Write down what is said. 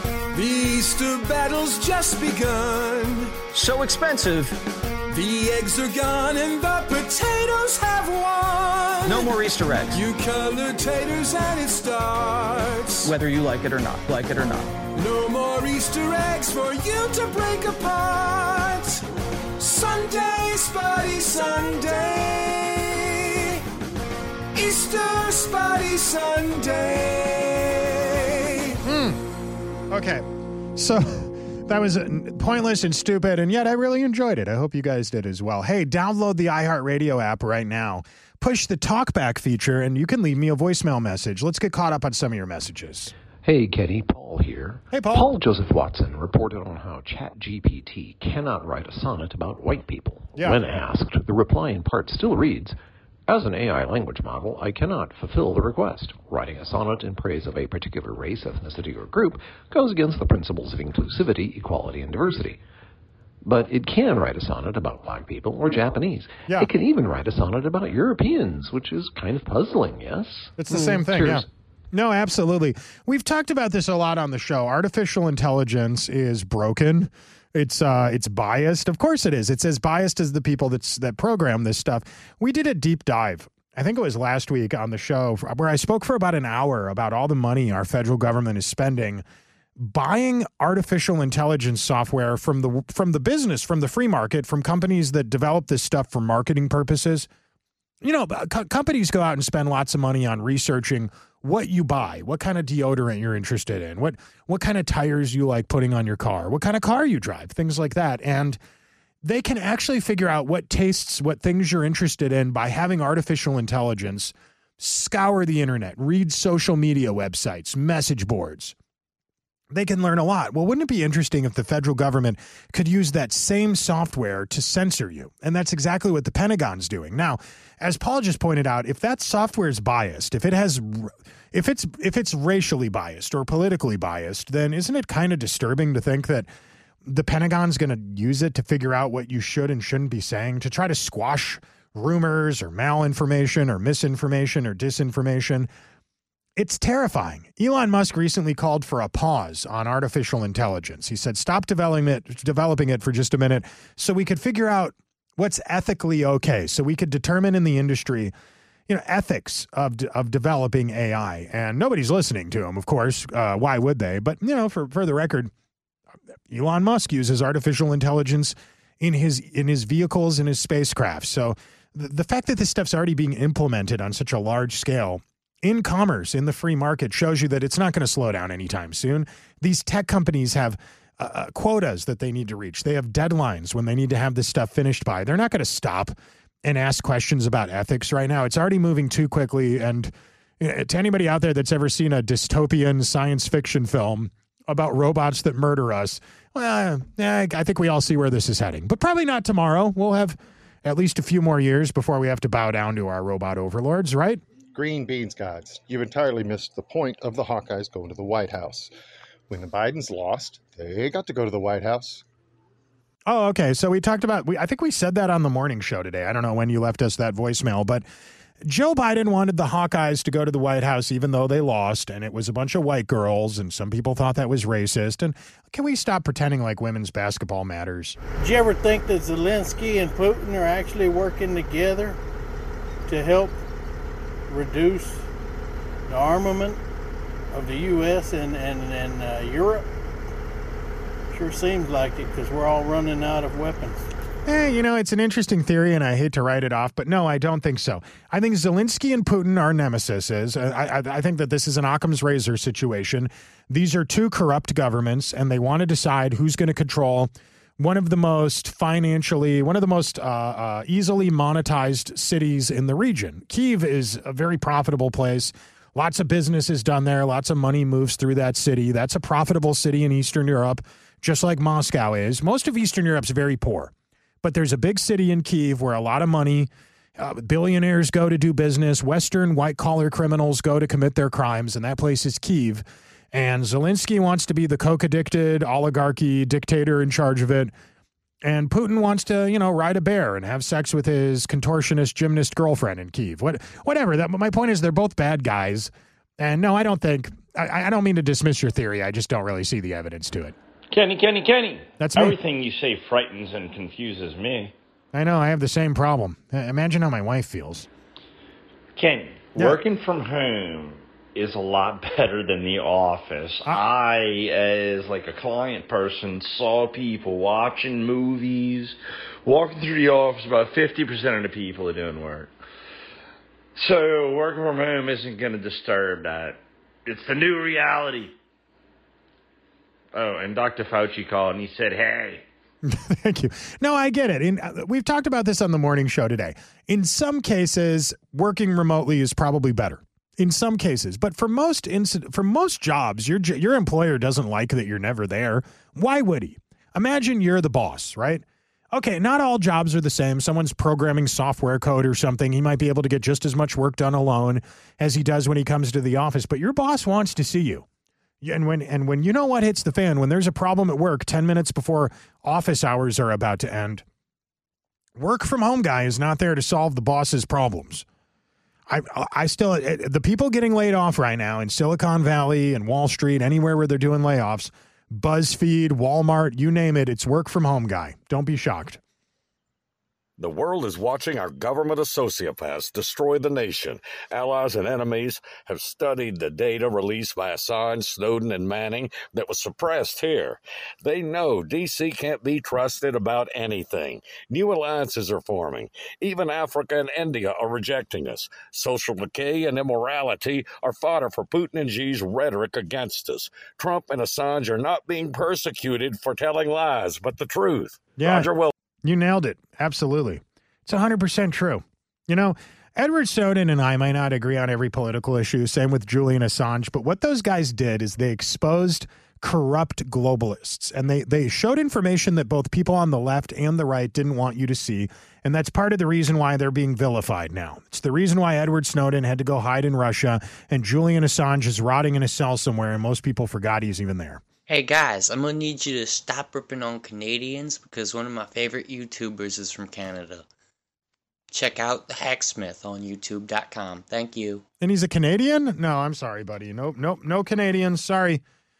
The Easter battle's just begun. So expensive. The eggs are gone and the potatoes have won. No more Easter eggs. You color taters and it starts. Whether you like it or not, like it or not. No more Easter eggs for you to break apart. Sunday, Spotty Sunday. Easter, Spotty Sunday. Hmm. Okay. So that was uh, pointless and stupid, and yet I really enjoyed it. I hope you guys did as well. Hey, download the iHeartRadio app right now. Push the talkback feature, and you can leave me a voicemail message. Let's get caught up on some of your messages. Hey, Kenny, Paul here. Hey, Paul. Paul Joseph Watson reported on how ChatGPT cannot write a sonnet about white people. Yeah. When asked, the reply in part still reads, as an AI language model, I cannot fulfill the request. Writing a sonnet in praise of a particular race, ethnicity, or group goes against the principles of inclusivity, equality, and diversity. But it can write a sonnet about black people or Japanese. Yeah. It can even write a sonnet about Europeans, which is kind of puzzling, yes? It's the Mm, same thing, cheers. yeah. No, absolutely. We've talked about this a lot on the show. Artificial intelligence is broken. It's uh it's biased. Of course it is. It's as biased as the people that's that program this stuff. We did a deep dive. I think it was last week on the show where I spoke for about an hour about all the money our federal government is spending buying artificial intelligence software from the from the business, from the free market, from companies that develop this stuff for marketing purposes you know, co- companies go out and spend lots of money on researching what you buy, what kind of deodorant you're interested in, what what kind of tires you like putting on your car, what kind of car you drive, things like that. And they can actually figure out what tastes, what things you're interested in by having artificial intelligence scour the internet, read social media websites, message boards. They can learn a lot. Well, wouldn't it be interesting if the federal government could use that same software to censor you? And that's exactly what the Pentagon's doing. Now, as Paul just pointed out, if that software is biased, if it has if it's if it's racially biased or politically biased, then isn't it kind of disturbing to think that the Pentagon's going to use it to figure out what you should and shouldn't be saying to try to squash rumors or malinformation or misinformation or disinformation? It's terrifying. Elon Musk recently called for a pause on artificial intelligence. He said, stop developing it, developing it for just a minute so we could figure out what's ethically okay, so we could determine in the industry, you know, ethics of, of developing AI. And nobody's listening to him, of course. Uh, why would they? But, you know, for, for the record, Elon Musk uses artificial intelligence in his in his vehicles and his spacecraft. So the, the fact that this stuff's already being implemented on such a large scale in commerce in the free market shows you that it's not going to slow down anytime soon. These tech companies have uh, quotas that they need to reach. They have deadlines when they need to have this stuff finished by. They're not going to stop and ask questions about ethics right now. It's already moving too quickly. And uh, to anybody out there that's ever seen a dystopian science fiction film about robots that murder us, well, I think we all see where this is heading. But probably not tomorrow. We'll have at least a few more years before we have to bow down to our robot overlords, right? Green beans, guys. You've entirely missed the point of the Hawkeyes going to the White House. When the Bidens lost, they got to go to the White House. Oh, okay. So we talked about we I think we said that on the morning show today. I don't know when you left us that voicemail, but Joe Biden wanted the Hawkeyes to go to the White House even though they lost and it was a bunch of white girls and some people thought that was racist and can we stop pretending like women's basketball matters? Do you ever think that Zelensky and Putin are actually working together to help reduce the armament of the U.S. and, and, and uh, Europe? Sure seems like it because we're all running out of weapons. Eh, you know, it's an interesting theory, and I hate to write it off, but no, I don't think so. I think Zelensky and Putin are nemesises. I, I, I think that this is an Occam's razor situation. These are two corrupt governments, and they want to decide who's going to control one of the most financially, one of the most uh, uh, easily monetized cities in the region. Kiev is a very profitable place. Lots of business is done there. Lots of money moves through that city. That's a profitable city in Eastern Europe, just like Moscow is. Most of Eastern Europe's very poor, but there's a big city in Kiev where a lot of money, uh, billionaires go to do business, Western white collar criminals go to commit their crimes, and that place is Kiev. And Zelensky wants to be the coke addicted oligarchy dictator in charge of it. And Putin wants to, you know, ride a bear and have sex with his contortionist gymnast girlfriend in Kiev. What, whatever. That my point is, they're both bad guys. And no, I don't think. I, I don't mean to dismiss your theory. I just don't really see the evidence to it. Kenny, Kenny, Kenny. That's me. Everything you say frightens and confuses me. I know. I have the same problem. Uh, Imagine how my wife feels. Kenny, Yeah. working from home is a lot better than the office. I, as like a client person, saw people watching movies, walking through the office. About fifty percent of the people are doing work. So working from home isn't going to disturb that. It's the new reality. Oh, and Dr. Fauci called and he said, "Hey, Thank you. No, I get it. In, uh, we've talked about this on the morning show today. In some cases, working remotely is probably better. In some cases, but for most inci- for most jobs, your your employer doesn't like that you're never there. Why would he? Imagine you're the boss, right? Okay, not all jobs are the same. Someone's programming software code or something. He might be able to get just as much work done alone as he does when he comes to the office, but your boss wants to see you. And when and when you know what hits the fan, when there's a problem at work 10 minutes before office hours are about to end, work from home guy is not there to solve the boss's problems. I I still uh, the people getting laid off right now in Silicon Valley and Wall Street, anywhere where they're doing layoffs, BuzzFeed, Walmart, you name it, it's work from home guy. Don't be shocked. The world is watching our government of sociopaths destroy the nation. Allies and enemies have studied the data released by Assange, Snowden, and Manning that was suppressed here. They know DC can't be trusted about anything. New alliances are forming. Even Africa and India are rejecting us. Social decay and immorality are fodder for Putin and Xi's rhetoric against us. Trump and Assange are not being persecuted for telling lies, but the truth. Yeah. Roger Wilson. You nailed it. Absolutely. It's 100% true. You know, Edward Snowden and I might not agree on every political issue, same with Julian Assange, but what those guys did is they exposed corrupt globalists and they they showed information that both people on the left and the right didn't want you to see and that's part of the reason why they're being vilified now it's the reason why edward snowden had to go hide in russia and julian assange is rotting in a cell somewhere and most people forgot he's even there Hey guys, I'm gonna need you to stop ripping on Canadians because one of my favorite YouTubers is from Canada. Check out the Hacksmith on YouTube.com. Thank you. And he's a Canadian? No, I'm sorry, buddy. Nope, nope, no Canadians. Sorry.